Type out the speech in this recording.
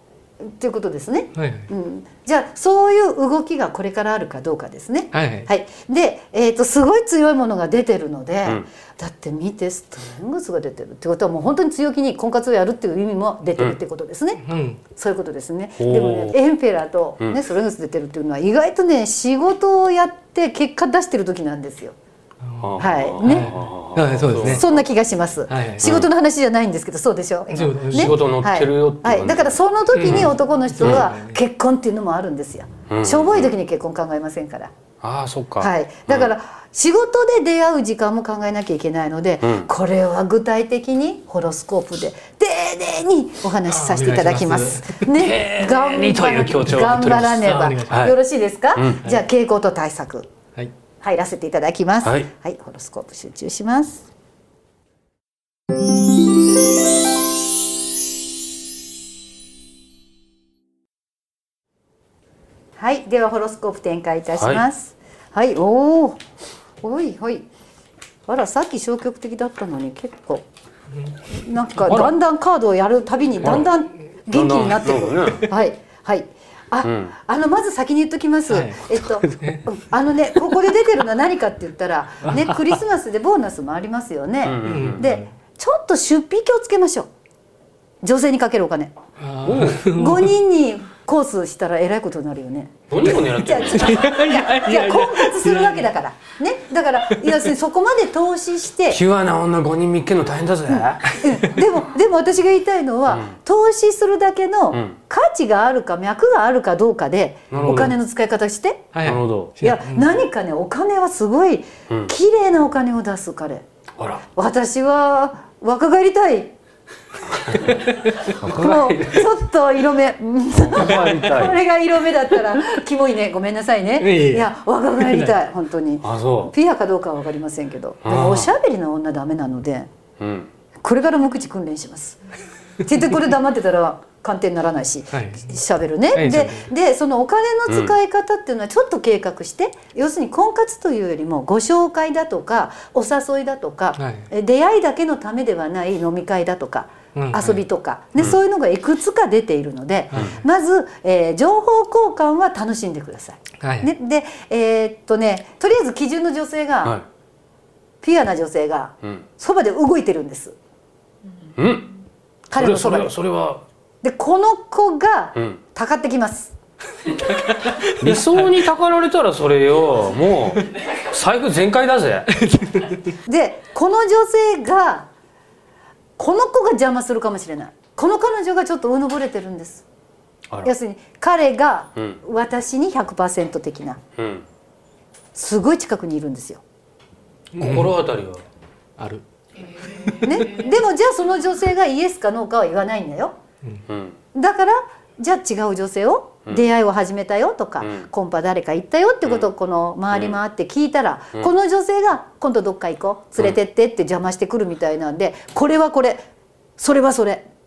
っていうことですね、はいはいうん、じゃあそういう動きがこれからあるかどうかですねはいはいはい、で、えー、とすごい強いものが出てるので、うんだって見てストレングスが出てるってことはもう本当に強気に婚活をやるっていう意味も出てるってことですね、うん、そういうことですねおーでもねエンペラーと、ねうんストレングス出てるっていうのは意外とね仕事をやって結果出してる時なんですよはいねはいそうですねそんな気がします、はいはい仕事の話じゃないんですけどそうでしょ今そうね仕事乗ってるよっていう感はいはい、じだからその時に男の人はうん結婚っていうのもあるんですよ、うんしょぼい時に結婚考えませんから、ああ、そっか。はい、だから仕事で出会う時間も考えなきゃいけないので、うんこれは具体的にホロスコープで丁寧にお話しさせていただきます。ね、丁寧にという強調を頑張らねお願いしますはばいよろしいですか？うんじゃあ傾向と対策はい入らせていただきます。ははいい、ホロスコープ集中します。はい、ではホロスコープ展開いたします。はい、おお、おいおい。あら、さっき消極的だったのに、結構。なんか、あらだんだんカードをやるたびに、だんだん元気になってくだんだんなんかる。はい、はい。あ、うんあのまず先に言っときます。はいえっと、うんあのね、ここで出てるのは何かって言ったら、ね、クリスマスでボーナスもありますよね。うんうんうんで、ちょっと出費気をつけましょう。女性にかけるお金。あー5人にコースしたらえらいことになるよね。何を狙っじてゃあ るいのやいや婚活するわけだからねだから要するにそこまで投資してピュアな女5人見っけるの大変だぜ。うんでもでも私が言いたいのは、投資するだけうんの価値があるか脈があるかどうかで、なるほどお金の使い方してはいなるほどいや何かねお金はすごいうん綺麗なお金を出す彼ほら。私は若返りたいもうちょっと色目うんこれが色目だったらキモいねごめんなさいいえいねえいや若返りたい本当にあ、そピアかどうかは分かりませんけどでもあーおしゃべりな女ダメなのでう。うん。これから無口訓練します。絶対これ黙ってたら鑑定にならないし、はいしゃべるね。はいででそのお金の使い方っていうのはちょっと計画して、要するに婚活というよりもご紹介だとかお誘いだとか、はいえ出会いだけのためではない飲み会だとか。うん遊びとか、ねそういうのがいくつか出ているので、まず、えー情報交換は楽しんでください。はいね、で、えーっとねとりあえず基準の女性が、はピュアな女性がい。うん。そばで動いてるんですうん。彼のそそばれでは、それは、でこの子がうんたかってきます、理想にたかられたらそれよ。もう、財布全開だ ぜ。でこの女性がこの子が邪魔するかもしれないこの彼女がちょっとうぬぼれてるんですあ要ら。するに彼がうん私に100%的なうん。すごい近くにいるんですよ、心当たりは。あるね、でもじゃあその女性がイエスかノーかは言わないんだようん。だからじゃあ違う女性を出会いを始めたよとか、うんコンパ誰か行ったよってことをこの回り回って聞いたら、この女性が今度どっか行こう連れてってって邪魔してくるみたいなんでこれはこれそれはそれ